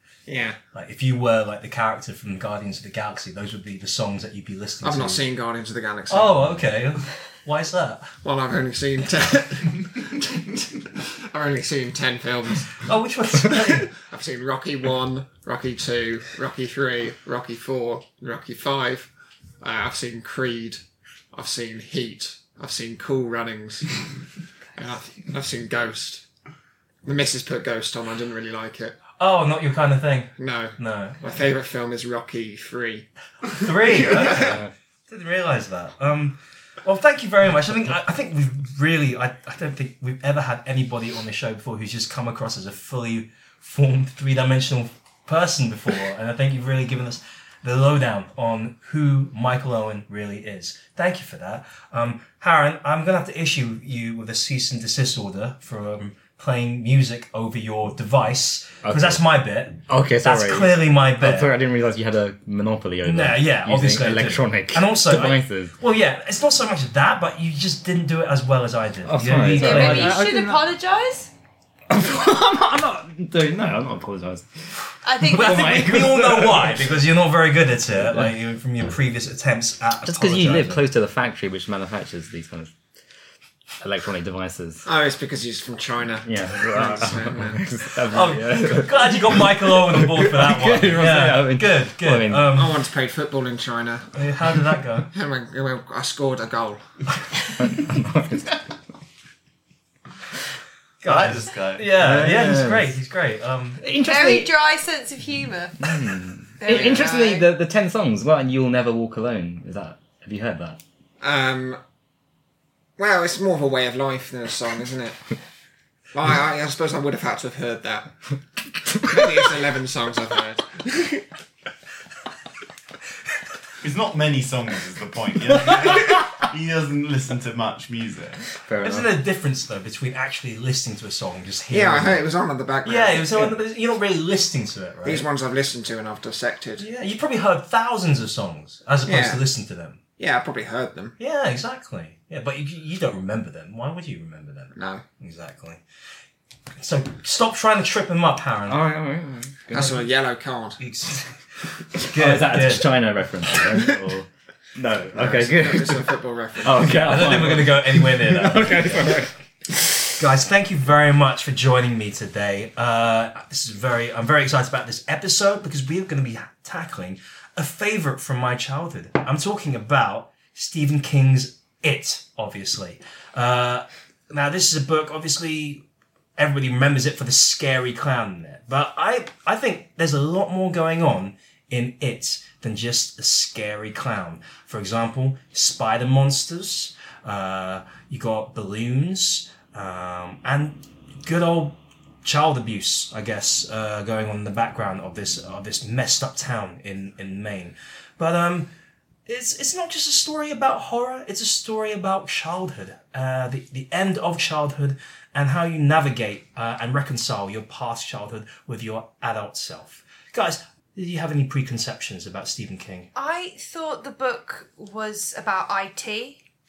Yeah, Like if you were like the character from Guardians of the Galaxy, those would be the songs that you'd be listening Mm. I've to. not seen Guardians of the Galaxy. Oh, okay. Why is that? Well, I've only seen ten. I've only seen ten films. Oh, which one's that? I've seen Rocky One, Rocky Two, Rocky Three, Rocky Four, Rocky Five. Uh, I've seen Creed. I've seen Heat. I've seen Cool Runnings. and I've, I've seen Ghost. The missus put Ghost on. I didn't really like it. Oh, not your kind of thing. No. No. My favourite film is Rocky Three. Three. Okay. Didn't realise that. Um, well, thank you very much. I think I, I think we've really I, I don't think we've ever had anybody on the show before who's just come across as a fully formed three dimensional person before, and I think you've really given us the lowdown on who Michael Owen really is. Thank you for that, um, Harren. I'm gonna have to issue you with a cease and desist order for. Um, Playing music over your device because Okay. that's my bit. Okay, That's sorry. clearly my bit. I'm sorry, I didn't realise you had a monopoly over No, yeah, using obviously I did. electronic And also, I- devices. Well, yeah, it's not so much that, but you just didn't do it as well as I did. Oh, You know, sorry, you sorry. played- Maybe I- you I should didn't- apologise. I'm not, I'm not doing, no, I'm not apologising. I think But I Oh my think we, we all know why because you're not very good at it, like you- from your previous attempts at. Just because you live apologising. close to the factory which manufactures these kind of. electronic devices. Oh, it's because he's from China. Yeah. So, yeah. Oh. I'm Oh, glad you got Michael Owen on board for that one. Good, right, yeah, I mean- good, good. I mean- I um, once played football in China. how did that go? And I, well, I scored a goal. I like Guys, this guy. yeah, yeah, he's Yes. great. He's great. Um, Very Interestingly, dry sense of humour. Hmm. There we interestingly, go. the, the ten songs. Well, and you'll never walk alone. Is that? Have you heard that? Um, well, it's more of a way of life than a song, isn't it? Well, I, I suppose I would have had to have heard that. Maybe it's 11 songs I've heard. It's not many songs, is the point. You know? he doesn't listen to much music. Fair isn't there a difference though between actually listening to a song and just hearing? Yeah, I it? heard it was on in the background. Yeah, it was, so you're not really listening to it, right? These ones I've listened to and I've dissected. yeah, you probably heard thousands of songs as opposed Yeah. to listen to them. Yeah, I probably heard them. Yeah, exactly. Yeah, but you, you don't remember them. Why would you remember them? No. Exactly. So stop trying to trip him up, Harren. All right, all right. All right. Good. That's a yellow card. Ex- Oh, is that a Good, good. China reference? is it? Or- No. Okay. It's Good. a football reference. Oh, okay. I don't think we're going to go anywhere near that. Okay. Sorry. Guys, thank you very much for joining me today. Uh, this is very, I'm very excited about this episode because we're going to be tackling a favorite from my childhood. I'm talking about Stephen King's It, obviously. Uh, now, this is a book, obviously, everybody remembers it for the scary clown in it. But I, I think there's a lot more going on in it than just a scary clown. For example, spider monsters. Uh, you got balloons um, and good old child abuse, I guess, uh, going on in the background of this of this messed up town in in Maine. But um, it's it's not just a story about horror. It's a story about childhood, uh, the the end of childhood, and how you navigate uh, and reconcile your past childhood with your adult self. Guys, do you have any preconceptions about Stephen King? I thought the book was about IT.